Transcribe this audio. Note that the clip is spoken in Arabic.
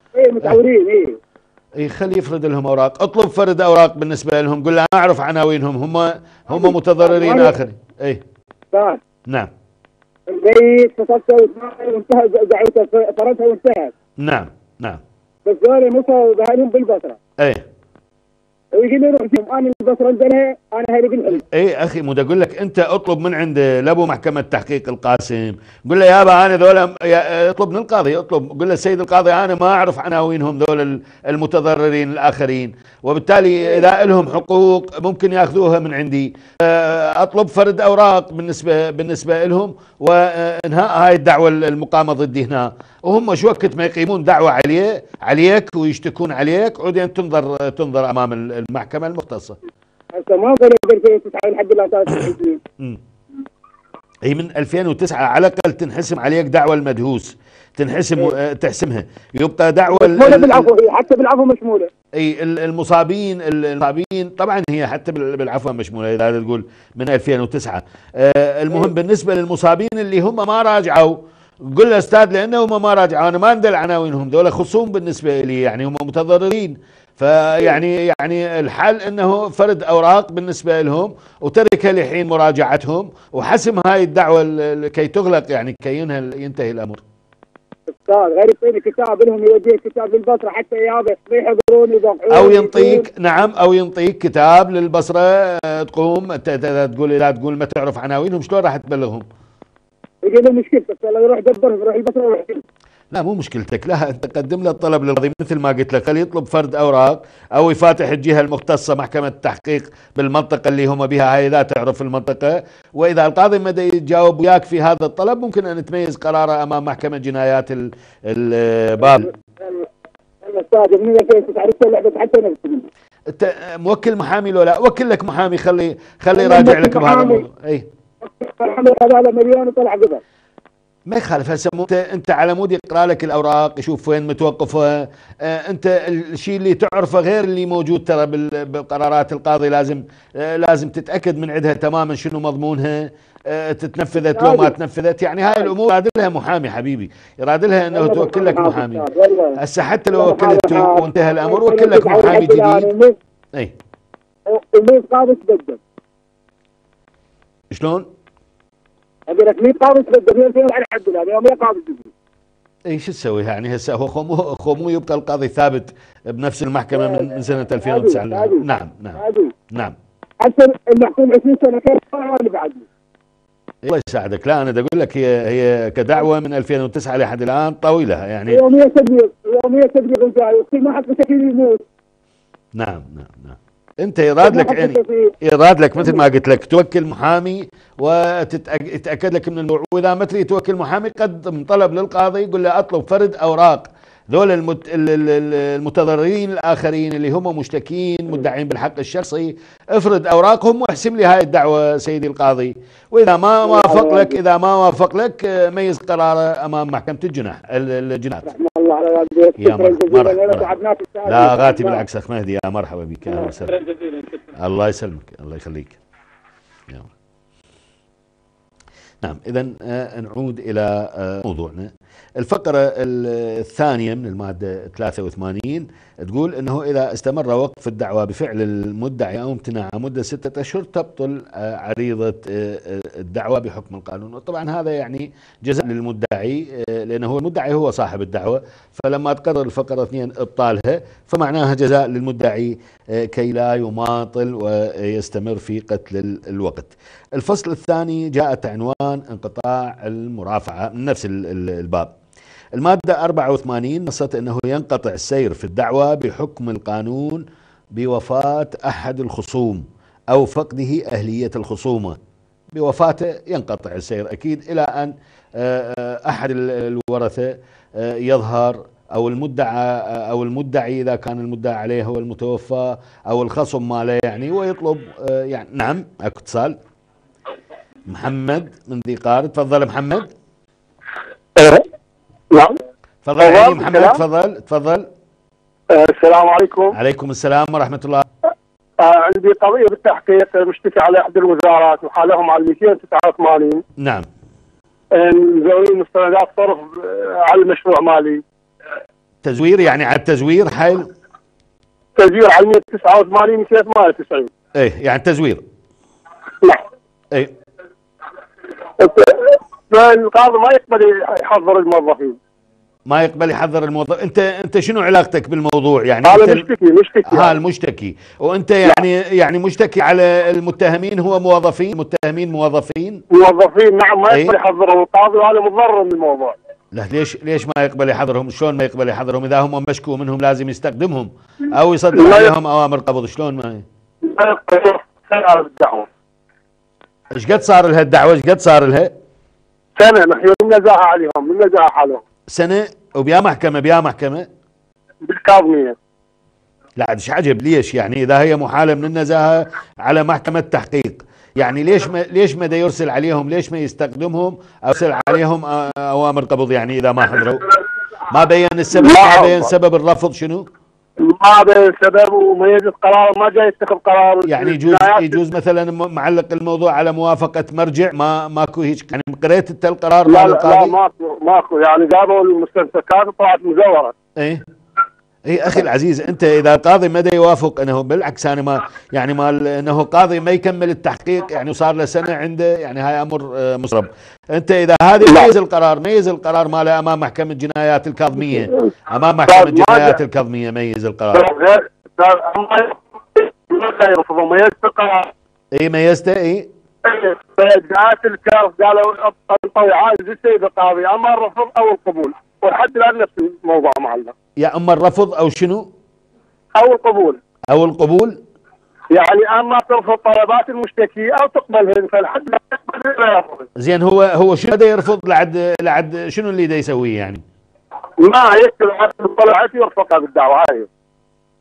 إيه متعاورين إيه. اي خلي يفرد لهم أوراق. اطلب فرد أوراق بالنسبة لهم قل له أنا أعرف عناوينهم هم هم متضررين آخرين. اي صار نعم. البيت فصلته وانتهى دعوته فرضها وانتهت. نعم نعم. بس ذول مصوا بهالهم بالبصرة. اي ويجي لي روح جيب أنا البصرة عندنا أنا هاي اي أخي مو أقول لك أنت اطلب من عند لابو محكمة تحقيق القاسم. قل له يابا أنا ذولا اطلب من القاضي اطلب. قل له السيد القاضي أنا ما أعرف عناوينهم ذول ال- المتضررين الآخرين. وبالتالي إذا لهم حقوق ممكن يأخذوها من عندي. آه، أطلب فرد أوراق بالنسبة بالنسبة لهم وإنهاء هاي الدعوة المقامة ضدي هنا. وهم شو وقت ما يقيمون دعوة عليه عليك ويشتكون عليك وبعدين تنظر تنظر أمام المحكمة المختصة. هسه ما قدر يقدر في 9 لحد الان 93 مم. هي من 2009 على الأقل تنحسم عليك دعوة المدهوس تنحسم آه، تحسمها. يبقى دعوة ال- مشمولة ال- بالعفو هي حتى بالعفو مشمولة. إي ال- المصابين ال- المصابين طبعا هي حتى بال- بالعفو مشمولة إذا تقول من 2009 آه المهم بالنسبة للمصابين اللي هم ما راجعوا قل له أستاذ لأنه هم ما راجعوا. أنا ما ندل عناوينهم دول خصوم بالنسبة لي يعني هم متضررين. فيعني يعني الحل إنه فرد أوراق بالنسبة لهم وترك لحين مراجعتهم. وحسم هاي الدعوة ال- ال- كي تغلق يعني كي ينتهي الأمر. أستاذ غير يعطيني كتاب لهم يوديه كتاب للبصرة حتى يابا ما يحضرون يضحون أو ينطيك نعم أو ينطيك كتاب للبصرة آه، تقوم تقول اذا تقول ما تعرف عناوينهم شلون راح تبلغهم؟ يقول له مشكلتك يلا يروح دبر يروح البصرة ويروح جيب. لا مو مشكلتك. لا انت قدم له الطلب للقاضي مثل ما قلت لك. خليه يطلب فرد أوراق أو يفاتح الجهة المختصة محكمة التحقيق بالمنطقة اللي هم بها؟ هاي لا تعرف المنطقة. وإذا القاضي ما دا يتجاوب وياك في هذا الطلب ممكن أن تميز قراره أمام محكمة جنايات ال- الباب. يلا أستاذ من 2009 لسه لعبة حتى نفسي أنت موكل محامي لو لا؟ وكل لك محامي خلي خلي يراجع لك بهذا. الموضوع. اي الحمد لله هذا مليون وطلع قبل ما يخالف هسه انت انت على مود يقرا لك الاوراق يشوف وين متوقفه آه انت الشيء اللي تعرفه غير اللي موجود ترى بال- بقرارات القاضي لازم آه لازم تتاكد من عندها تماما شنو مضمونها آه تتنفذت لو ما. تنفذت يعني هاي الأمور يراد لها محامي حبيبي يراد لها انه توكل لك محامي هسه حتى لو وكلته وانتهى الامر وكل لك محامي جديد اي ومين قاضي تبدل شلون؟ أقول لك مين قاضي تبدل مين فين على حد الآن يوم قاضي تبدل اي شو تسوي يعني؟ هسه هو خو مو خو مو يبقى القاضي ثابت بنفس المحكمة من من سنة 2009 عادي. نعم نعم هذه نعم. حتى المحكوم 20 سنة كيف؟ اللي بعد الله يساعدك. لا أنا أقول لك هي هي كدعوة من 2009 لحد الآن طويلة يعني. يوميا تبليغ يوميا تبليغ وفي ما حد مسكين يموت. نعم نعم نعم. انت يراد لك يعني. يراد لك مثل ما قلت لك توكل محامي وتتاكد لك من الوعود واذا ما تريد توكل محامي قدم طلب للقاضي يقول له أطلب فرد أوراق ذول المت... ال- ال- ال- المتضررين الآخرين اللي هم مشتكين مدعين بالحق الشخصي افرد أوراقهم واحسم لي هاي الدعوة سيدي القاضي. وإذا ما وافق لك إذا ما وافق لك آه، ميز قراره أمام محكمة الجناح ال- الجنات. الله على والديك يا مرحبا، لا. غاتي بالعكس أخ مهدي. يا مرحبا بك أهلا وسهلا. الله يسلمك الله يخليك. يا مرحبا. نعم اذا نعود إلى آه، موضوعنا. الفقرة ال- الثانية من المادة 83 تقول إنه إذا استمر وقف الدعوى بفعل المدعي أو امتناعها مدة ستة أشهر تبطل آه، عريضة آه، آه، الدعوى بحكم القانون وطبعا هذا يعني جزاء للمدعي هو المدعي هو صاحب الدعوة فلما تقرر الفقرة اثنين ابطالها فمعناها جزاء للمدعي كي لا يماطل ويستمر في قتل ال- الوقت. الفصل الثاني جاءت عنوان انقطاع المرافعة من نفس ال- ال- الباب. المادة 84 نصت إنه ينقطع السير في الدعوى بحكم القانون بوفاة أحد الخصوم أو فقده أهلية الخصومة. بوفاته ينقطع السير أكيد إلى أن آه، آه، أحد ال- الورثة آه، يظهر أو المدعى أو المدعي إذا كان المدعى عليه هو المتوفى أو الخصم ماله يعني ويطلب يعني نعم اكو اتصال. محمد من ذي قار تفضل محمد. نعم. تفضل تفضل، محمد السلام. تفضل تفضل. آه، السلام عليكم. عليكم السلام ورحمة الله. آه، عندي قضية بالتحقيق مشتكي على احدى الوزارات وحالهم على 289 نعم. آه، مزورين مستندات صرف آه، على المشروع مالي. تزوير يعني على التزوير حيل؟ تسجيل على 189 298 إيه يعني تزوير نعم. إيه. فالقاضي ما يقبل يحضر الموظفين. ما يقبل يحضر الموظف. أنت أنت شنو علاقتك بالموضوع؟ يعني هذا مشتكي مشتكي ها المشتكي. وأنت يعني يعني مشتكي على المتهمين هو موظفين؟ متهمين موظفين؟ موظفين نعم ما إيه. يقبل يحضروا القاضي وهذا متضرر من الموضوع. لا ليش ليش ما يقبل يحضرهم؟ شلون ما يقبل يحضرهم؟ إذا هم مشكوا منهم لازم يستخدمهم أو يصدر لا. عليهم أوامر قبض. شلون ما ما يقبل إيش قد صار لها الدعوة؟ إيش قد صار لها؟ سنة نحن من نزاهه عليهم من نزاهه حالهم. سنة؟ وبيا محكمه بيا محكمه بالكاظمية. لا إيش عجب ليش؟ يعني إذا هي محالة من النزاهة على محكمة تحقيق يعني ليش ما ليش ما يرسل عليهم؟ ليش ما يستخدمهم؟ أو يرسل عليهم أوامر قبض؟ يعني إذا ما حضروا. ما بين السبب ما بين. سبب الرفض شنو؟ ما بين سبب وميز قرار ما جاي يتخذ قرار. يعني يجوز يجوز مثلا معلق الموضوع على موافقة مرجع ما ماكو هيك. يعني قريت انت القرار لا لا, لا ماكو ماكو. يعني جابوا المستنسكات وطلعت مزورة. إيه. اي أخي العزيز أنت إذا القاضي ما يوافق أنه بالعكس أنا ما يعني ما أنه قاضي ما يكمل التحقيق يعني وصار له سنة عنده يعني هاي أمر آه، مسرب أنت إذا هذه. ميز القرار ميز القرار ماله أمام محكمة الجنايات الكاظمية. أمام محكمة جاء. الكاظمية ميز القرار. غير ما يرفضوا ميز القرار. اي ميزته اي جاءت الكاف قالوا انطوي عايز السيد القاضي أما الرفض أو القبول. والحد الآن نفس الموضوع معلق يا أما الرفض أو شنو؟ أو القبول. أو القبول؟ يعني أما ترفض طلبات المشتكي أو تقبلهن فالحد لا يقبل لا يرفض. زين هو هو شنو؟ دا يرفض لعد لعد شنو اللي دا يسويه يعني؟ ما يكتب حتى طلعت يرفقها بالدعوة هاي.